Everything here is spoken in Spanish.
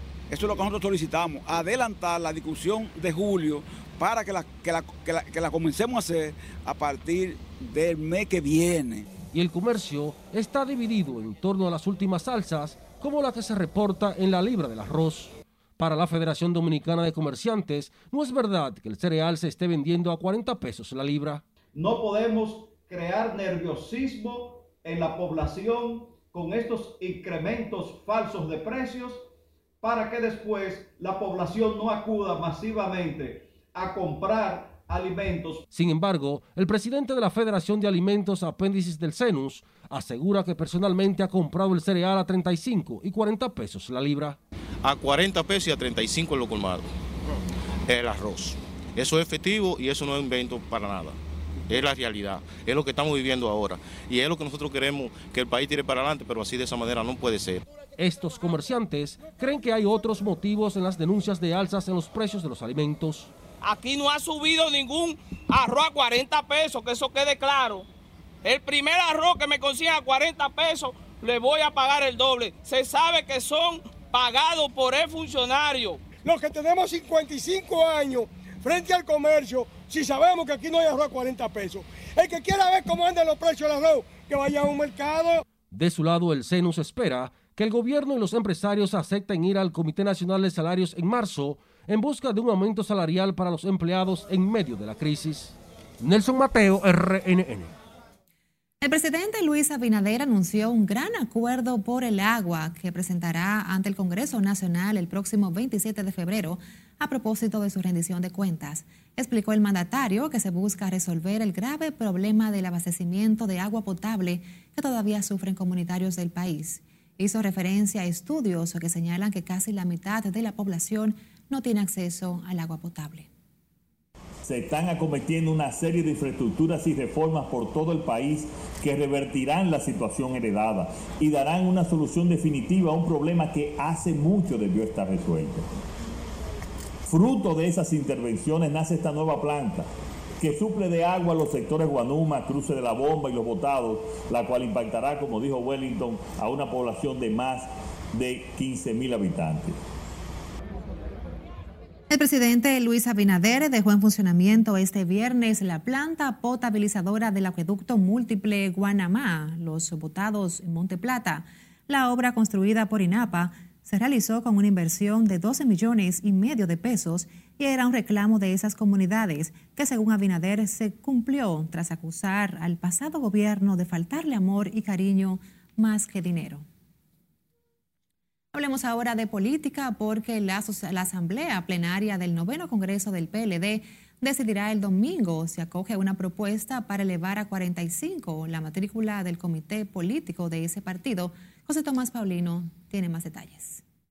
eso es lo que nosotros solicitamos, adelantar la discusión de julio para que la, que la, que la, que la comencemos a hacer a partir del mes que viene. Y el comercio está dividido en torno a las últimas salsas, como la que se reporta en la libra del arroz. Para la Federación Dominicana de Comerciantes, no es verdad que el cereal se esté vendiendo a 40 pesos la libra. No podemos crear nerviosismo en la población con estos incrementos falsos de precios para que después la población no acuda masivamente a comprar alimentos. Sin embargo, el presidente de la Federación de Alimentos Apéndices del CENUS asegura que personalmente ha comprado el cereal a 35 y 40 pesos la libra a 40 pesos y a 35 en lo colmado. El arroz. Eso es efectivo y eso no es invento para nada. Es la realidad, es lo que estamos viviendo ahora y es lo que nosotros queremos que el país tire para adelante, pero así de esa manera no puede ser. Estos comerciantes creen que hay otros motivos en las denuncias de alzas en los precios de los alimentos. Aquí no ha subido ningún arroz a 40 pesos, que eso quede claro. El primer arroz que me consiga a 40 pesos, le voy a pagar el doble. Se sabe que son pagado por el funcionario. Los que tenemos 55 años frente al comercio, si sabemos que aquí no hay arroz a 40 pesos. El que quiera ver cómo andan los precios del arroz, que vaya a un mercado. De su lado, el CENUS espera que el gobierno y los empresarios acepten ir al Comité Nacional de Salarios en marzo en busca de un aumento salarial para los empleados en medio de la crisis. Nelson Mateo, RNN. El presidente Luis Abinader anunció un gran acuerdo por el agua que presentará ante el Congreso Nacional el próximo 27 de febrero a propósito de su rendición de cuentas. Explicó el mandatario que se busca resolver el grave problema del abastecimiento de agua potable que todavía sufren comunitarios del país. Hizo referencia a estudios que señalan que casi la mitad de la población no tiene acceso al agua potable se están acometiendo una serie de infraestructuras y reformas por todo el país que revertirán la situación heredada y darán una solución definitiva a un problema que hace mucho debió estar resuelto. Fruto de esas intervenciones nace esta nueva planta que suple de agua a los sectores Guanuma, Cruce de la Bomba y Los Botados, la cual impactará, como dijo Wellington, a una población de más de 15 mil habitantes. El presidente Luis Abinader dejó en funcionamiento este viernes la planta potabilizadora del acueducto múltiple Guanamá, los botados en Monte Plata. La obra construida por INAPA se realizó con una inversión de 12 millones y medio de pesos y era un reclamo de esas comunidades que según Abinader se cumplió tras acusar al pasado gobierno de faltarle amor y cariño más que dinero. Hablemos ahora de política porque la, Asamblea Plenaria del Noveno Congreso del PLD decidirá el domingo si acoge una propuesta para elevar a 45 la matrícula del comité político de ese partido. José Tomás Paulino tiene más detalles.